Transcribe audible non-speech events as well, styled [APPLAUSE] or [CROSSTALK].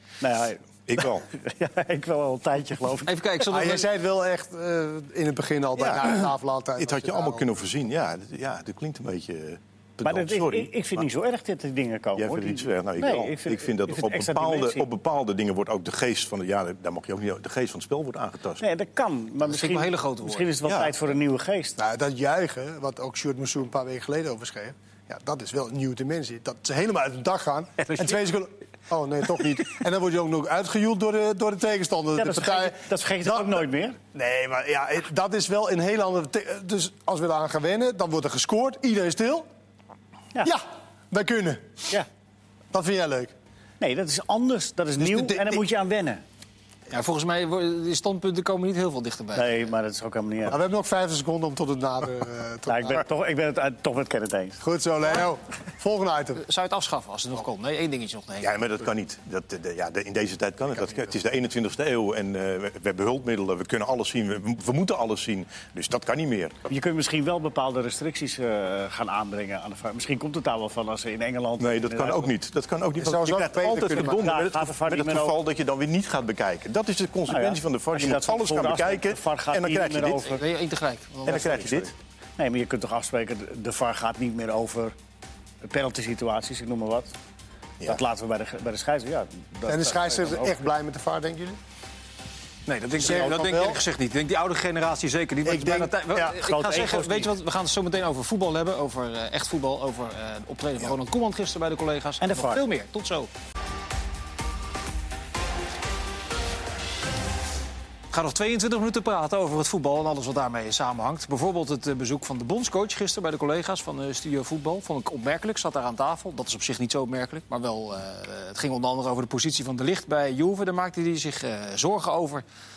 nou ja, Ik wel. [LAUGHS] ja, ik wel al een tijdje geloof ik. Even kijken, ik zal Maar nog jij zei het wel echt eh, in het begin al, bij Ja. na de tafel altijd. Dit als had je allemaal kunnen voorzien. Ja, ja, dat klinkt een beetje Maar dat is, Sorry. ik, ik vind niet zo erg dat er dingen komen. Jij hoor. vindt niet zo erg. Nou, ik, Nee, wel. ik, vind, dat ik op, bepaalde, op bepaalde dingen wordt ook de geest van... de- Ja, daar mag je ook niet... De geest van het spel wordt aangetast. Nee, dat kan. Maar misschien, wel hele grote misschien is het wel Ja. tijd voor een nieuwe geest. Nou, dat juichen, wat ook Sjoerd Moussou een paar weken geleden over schreef... Ja, dat is wel een nieuwe dimensie. Dat ze helemaal uit hun dag gaan. [LAUGHS] dat en twee seconden... Oh, nee, toch niet. [LAUGHS] En dan word je ook nog uitgejoeld door de, door de tegenstander. Ja, de dat vergeet, je- dat vergeet je ook nooit meer. Nee, maar ja, dat is wel een heel andere... Dus als we eraan gaan wennen, dan wordt er gescoord. Iedereen stil. Ja. Ja, wij kunnen. Ja. Dat vind jij leuk. Nee, dat is anders. Dat is Dus nieuw de- de- en daar moet je aan wennen. Ja, volgens mij die standpunten komen niet heel veel dichterbij. Nee, maar dat is ook helemaal niet erg. we hebben nog 50 seconden om tot het nader... eh, tot Nou, ik ben, toch, ik ben het toch met Kenneth eens. Goed zo, Leo. Volgende item. Zou je het afschaffen als het nog komt? Nee, één dingetje nog. Nee. Ja, maar dat kan niet. Dat, de- de- ja, de- in deze tijd kan het. Dat, het is de 21ste eeuw en eh, we, hebben hulpmiddelen. We kunnen alles zien. We, we moeten alles zien. Dus dat kan niet meer. Je kunt misschien wel bepaalde restricties eh, gaan aanbrengen aan de VAR. Misschien komt het daar wel van als ze in Engeland... Nee, dat kan ook niet. Dat kan ook niet. Je krijgt altijd maken. met Ja, het, geval dat je dan weer niet gaat bekijken. Dat is de consequentie Nou ja, van de VAR. Je je moet dat alles gaan bekijken de VAR gaat en dan niet krijg je meer dit. over. Tegelijk? En dan krijg je dit. Nee, maar je kunt toch afspreken, de- VAR gaat niet meer over penalty-situaties, ik noem maar wat. Ja. Dat laten we bij de, bij de scheidsrechter. Ja, dat- En de dat- scheidsrechter dat- echt blij met de VAR, denken jullie? Nee, dat denk, ik- dat denk ik gezegd niet. Ik denk die oude generatie zeker niet. Maar Ik is bijna denk- tijd- ja, ik ga zeggen, weet je wat, we gaan het zo meteen over voetbal hebben. Over eh, echt voetbal, over eh, het optreden van Ronald Koeman gisteren bij de collega's. En de nog veel meer. Tot zo. Gaan nog 22 minuten praten over het voetbal en alles wat daarmee samenhangt. Bijvoorbeeld het eh, bezoek van de bondscoach gisteren bij de collega's van eh, Studio Voetbal. Vond ik opmerkelijk, zat daar aan tafel. Dat is op zich niet zo opmerkelijk. Maar wel, eh, het ging onder andere over de positie van de licht bij Juve. Daar maakte hij zich zorgen over.